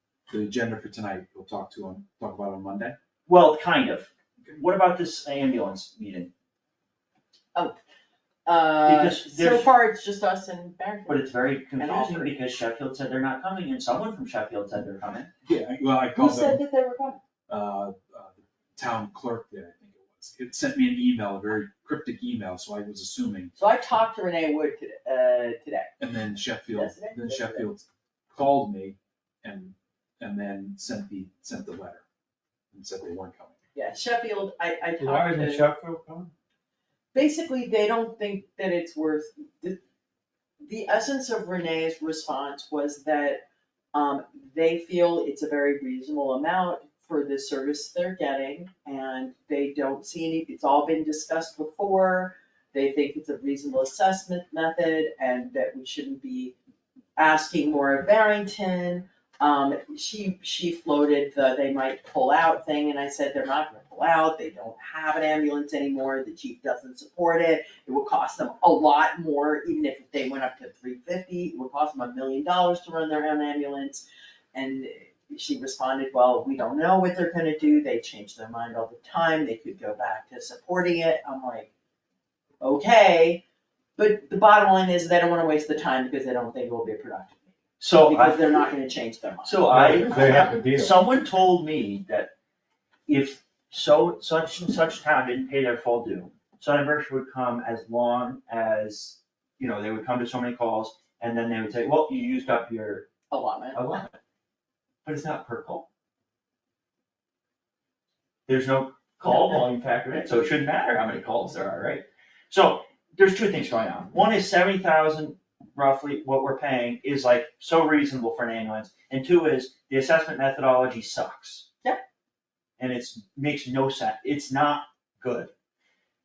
the agenda for tonight, we'll talk to on, talk about on Monday. Well, kind of. What about this ambulance meeting? Uh, Because so there's- far, it's just us and Barrington. But it's very confusing Alfred. because Sheffield said they're not coming and someone from Sheffield said they're coming. Yeah, well, I Who called said the, that they were coming? uh, uh, town clerk there, I think it was. It sent me an email, a very cryptic email, so I was assuming. So I talked to Renee Wood today, uh, today. And then Sheffield, Yesterday? then Sheffield called me and, and then sent the, sent the letter. And said they weren't coming. Yeah, Sheffield, I, I Why talked isn't to, Sheffield coming? basically, they don't think that it's worth, the, the essence of Renee's response was that, um, they feel it's a very reasonable amount for the service they're getting, and they don't see any, it's all been discussed before. They think it's a reasonable assessment method, and that we shouldn't be asking more of Barrington. Um, she, she floated the they might pull out thing, and I said they're not gonna pull out, they don't have an ambulance anymore, the chief doesn't support it. It would cost them a lot more, even if they went up to three fifty, it would cost them a million dollars to run their own ambulance. And she responded, well, we don't know what they're gonna do, they change their mind all the time, they could go back to supporting it, I'm like, okay. But the bottom line is, they don't wanna waste the time because they don't think it will be productive. So I. Because they're not gonna change their mind. So I. They have to deal. Someone told me that if so, such and such town didn't pay their full due, Sonnenberg would come as long as, you know, they would come to so many calls and then they would say, well, you used up your allotment. allotment. But it's not per call. There's no call volume factor in it, so it shouldn't matter how many calls there are, right? So there's two things going on. One is seventy thousand roughly what we're paying is like so reasonable for an ambulance. And two is the assessment methodology sucks. Yep. And it's, makes no sense. It's not good.